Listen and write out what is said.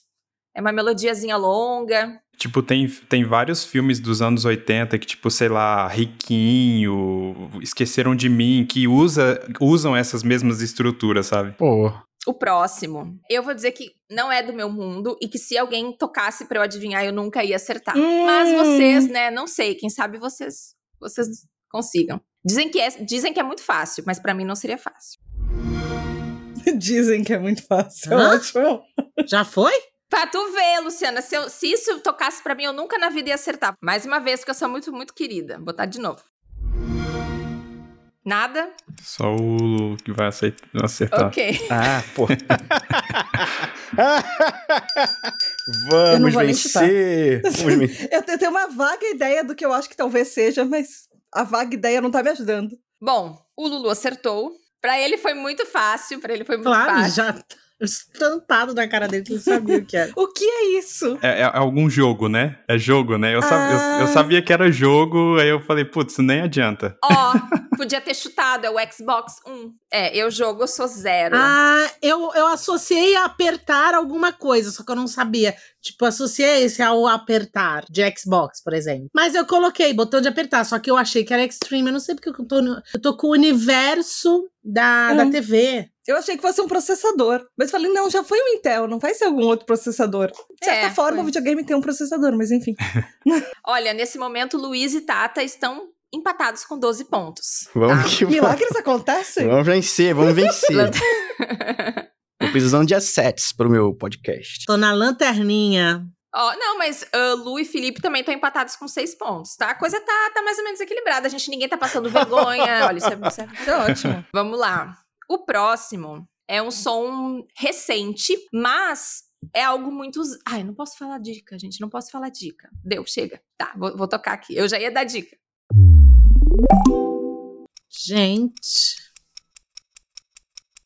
É uma melodiazinha longa. Tipo, tem, tem vários filmes dos anos 80 que, tipo, sei lá, Riquinho, Esqueceram de Mim, que usa, usam essas mesmas estruturas, sabe? Pô, O próximo, eu vou dizer que não é do meu mundo e que se alguém tocasse pra eu adivinhar, eu nunca ia acertar. Hum. Mas vocês, né, não sei, quem sabe vocês vocês consigam. Dizem que é, dizem que é muito fácil, mas pra mim não seria fácil. Dizem que é muito fácil. Hã? Ótimo. Já foi? Pra tu ver, Luciana, se, eu- se isso tocasse pra mim, eu nunca na vida ia acertar. Mais uma vez, porque eu sou muito, muito querida. Vou botar de novo. Nada? Só o Lu que vai acertar. Ok. Ah, pô. Vamos vencer. Vamos vencer. Eu te- tenho uma vaga ideia do que eu acho que talvez seja, mas a vaga ideia não tá me ajudando. Bom, o Lulu acertou. Pra ele foi muito fácil, pra ele foi muito Claro, fácil. já tá estampado na cara dele que ele sabia o que era. O que é isso? É, é algum jogo, né? É jogo, né? Eu, sab- eu- eu Ah. sabia que era jogo, aí eu falei, putz, nem adianta. Ó, podia ter chutado, é o Xbox 1. É, eu jogo, eu sou zero. Ah, eu, eu associei a apertar alguma coisa, só que eu não sabia. Tipo, associei esse ao apertar de Xbox, por exemplo. Mas eu coloquei botão de apertar, só que eu achei que era Extreme. Eu não sei porque eu tô, no- eu tô com o universo da, da Hum. TV. Eu achei que fosse um processador. Mas falei, não, já foi um Intel, não vai ser algum outro processador. De certa É, forma, foi. o videogame tem um processador, mas enfim. Olha, nesse momento, Luiz e Tata estão empatados com 12 pontos. Vamos que vamos. Milagres acontecem? Vamos vencer, vamos vencer. Tô precisando de assets pro meu podcast. Tô na lanterninha. Ó, não, mas ah, Lu e Felipe também estão empatados com 6 pontos, tá? A coisa tá, tá mais ou menos equilibrada. A gente, ninguém tá passando vergonha. Olha, isso é, isso é Isso é ótimo. Vamos lá. O próximo é um som recente, mas é algo muito. Ai, não posso falar dica, gente. Não posso falar dica. Deu, chega. Tá, vou, vou tocar aqui. Eu já ia dar dica. Gente.